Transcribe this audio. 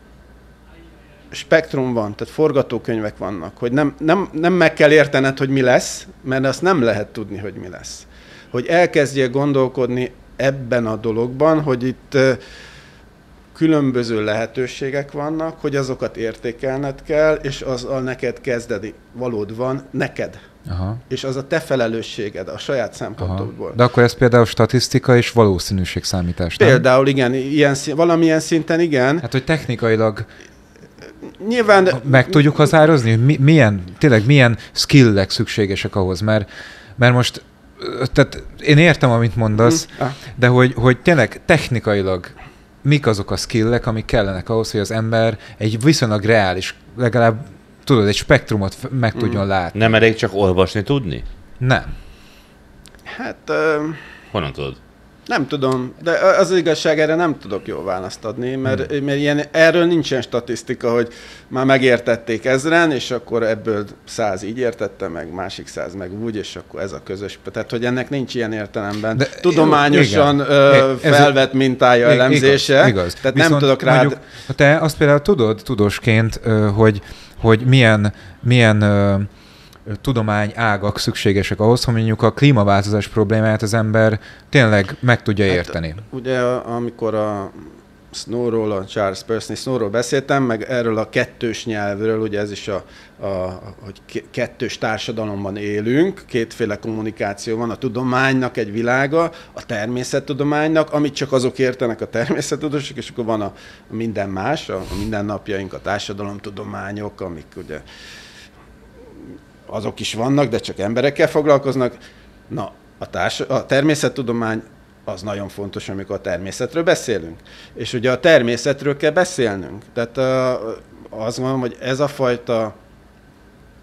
spektrum van, tehát forgatókönyvek vannak, hogy nem, nem, nem meg kell értened, hogy mi lesz, mert azt nem lehet tudni, hogy mi lesz. Hogy elkezdjél gondolkodni ebben a dologban, hogy itt különböző lehetőségek vannak, hogy azokat értékelned kell, és az a neked kezdedi valód van, neked. Aha. És az a te felelősséged a saját szempontodból. Aha. De akkor ez például statisztika és valószínűség számítás, nem? Például igen, ilyen, valamilyen szinten igen. Hát, hogy technikailag Nyilván... Meg tudjuk határozni, hogy mi, milyen, tényleg milyen skillek szükségesek ahhoz, mert, mert most tehát én értem, amit mondasz, mm. de hogy, hogy tényleg technikailag mik azok a skillek, amik kellenek ahhoz, hogy az ember egy viszonylag reális, legalább tudod, egy spektrumot meg mm. tudjon látni. Nem elég csak olvasni tudni? Nem. Hát... Uh... Honnan tudod? Nem tudom, de az igazság erre nem tudok jó választ adni, mert, hmm. mert ilyen, erről nincsen statisztika, hogy már megértették ezren, és akkor ebből száz így értette meg, másik száz meg úgy, és akkor ez a közös. Tehát, hogy ennek nincs ilyen értelemben de, tudományosan igen. Ö, felvett mintája ez, elemzése. Igaz, igaz. Tehát Viszont nem tudok rá. Te azt például tudod tudósként, hogy, hogy milyen, milyen tudomány ágak szükségesek ahhoz, hogy mondjuk a klímaváltozás problémáját az ember tényleg meg tudja hát, érteni. Ugye amikor a Snowról, a Charles Percy Snowról beszéltem, meg erről a kettős nyelvről, ugye ez is a, a hogy kettős társadalomban élünk, kétféle kommunikáció van, a tudománynak egy világa, a természettudománynak, amit csak azok értenek a természettudósok, és akkor van a, a minden más, a, a mindennapjaink, a társadalomtudományok, amik ugye azok is vannak, de csak emberekkel foglalkoznak. Na, a, társ, a természettudomány az nagyon fontos, amikor a természetről beszélünk. És ugye a természetről kell beszélnünk. Tehát azt mondom, hogy ez a fajta